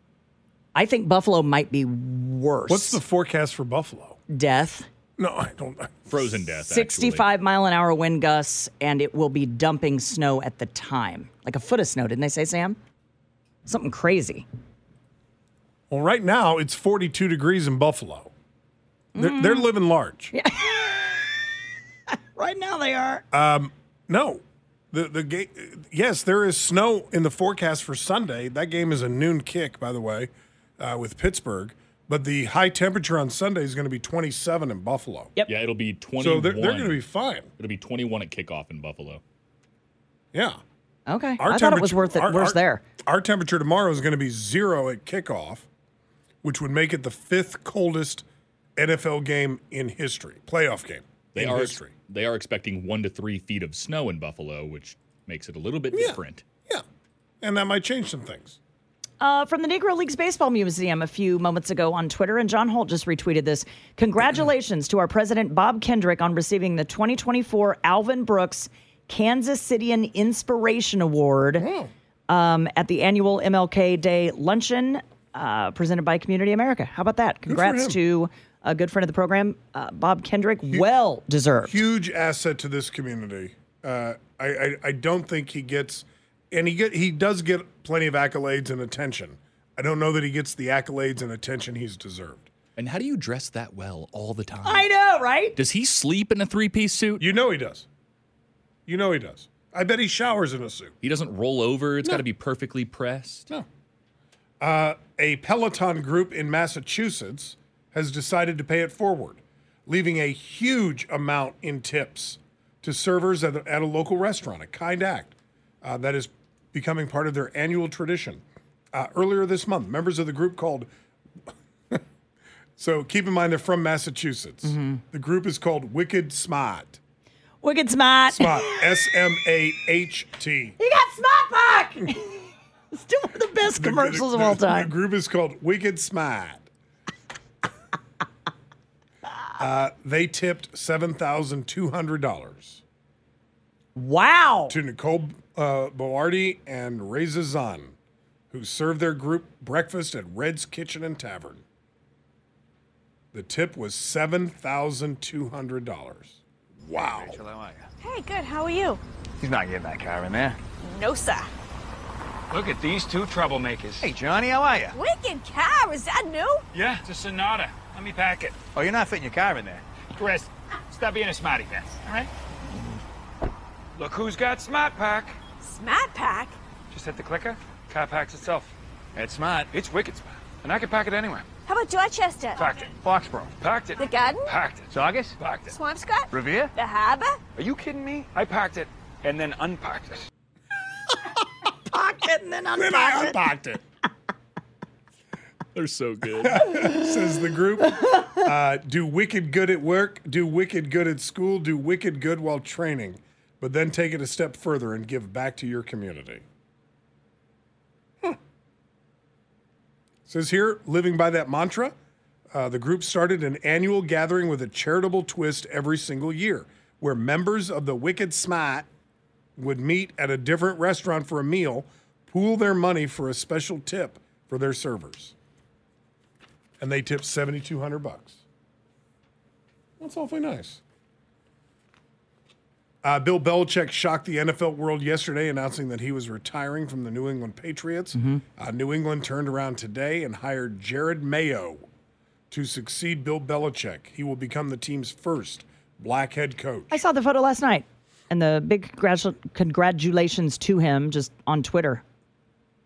I think Buffalo might be worse. What's the forecast for Buffalo? death? No, I don't. frozen death. actually. 65 mile an hour wind gusts, and it will be dumping snow at the time. Like a foot of snow, didn't they say, Sam? Something crazy. Well, right now it's 42 degrees in Buffalo. They're, they're living large. Right now they are. Um, no, the the game. Yes, there is snow in the forecast for Sunday. That game is a noon kick, by the way, uh, with Pittsburgh. But the high temperature on Sunday is going to be 27 in Buffalo. Yep. Yeah, it'll be 21. So they're, they're going to be fine. It'll be 21 at kickoff in Buffalo. Yeah. Okay. Our I thought it was worth it. our- worse our- there. Our temperature tomorrow is going to be zero at kickoff, which would make it the fifth coldest NFL game in history, playoff game They in are history. they are expecting one to three feet of snow in Buffalo, which makes it a little bit different. Yeah, and that might change some things. Uh, from the Negro Leagues Baseball Museum a few moments ago on Twitter, and John Holt just retweeted this. Congratulations to our president, Bob Kendrick, on receiving the 2024 Alvin Brooks Kansas Citian Inspiration Award um, at the annual MLK Day luncheon uh, presented by CommunityAmerica. How about that? Congrats to a good friend of the program, uh, Bob Kendrick. well deserved. Huge asset to this community. Uh, I, I I don't think he gets, and he get he does get plenty of accolades and attention. I don't know that he gets the accolades and attention he's deserved. And how do you dress that well all the time? I know, right? Does he sleep in a three piece suit? You know he does. You know he does. I bet he showers in a suit. He doesn't roll over. It's got to be perfectly pressed. No. Uh, a Peloton group in Massachusetts has decided to pay it forward, leaving a huge amount in tips to servers at a, at a local restaurant, a kind act uh, that is becoming part of their annual tradition. Uh, earlier this month, members of the group called So keep in mind they're from Massachusetts. Mm-hmm. The group is called Wicked Smart. Wicked smart. Smart. S M A H T. You got smart pack. Still one of the best commercials of all time. The group is called Wicked Smart. uh, they tipped seven thousand two hundred dollars Wow. to Nicole uh, Boardi and Reza Zahn, who served their group breakfast at Red's Kitchen and Tavern. The tip was seven thousand two hundred dollars. Wow. Hey, good. How are you? He's not getting that car in there. No, sir. Look at these two troublemakers. Hey, Johnny, how are you? Wicked car. Is that new? Yeah, it's a Sonata. Let me pack it. Oh, you're not fitting your car in there. Chris, stop being a smarty pants, all right? Look who's got Smart Pack. Smart pack. Just hit the clicker, car packs itself. It's smart. It's wicked smart. And I can pack it anywhere. How about Dorchester? Packed it. Foxborough. Packed it. The garden? Packed it. Saugus? Packed it. Swampscott? Revere? The harbor? Are you kidding me? I packed it and then unpacked it. Pocket and then Then I unpacked it. They're so good. Says the group. Uh, do wicked good at work, do wicked good at school, do wicked good while training, but then take it a step further and give back to your community. Huh. Says here, living by that mantra, uh, the group started an annual gathering with a charitable twist every single year, where members of the Wicked Smart would meet at a different restaurant for a meal, pool their money for a special tip for their servers and they tipped 7200 bucks. That's awfully nice. Uh, Bill Belichick shocked the NFL world yesterday, announcing that he was retiring from the New England Patriots. Uh, New England turned around today and hired Jerod Mayo to succeed Bill Belichick. He will become the team's first black head coach. I saw the photo last night, and the big congratu- congratulations to him just on Twitter.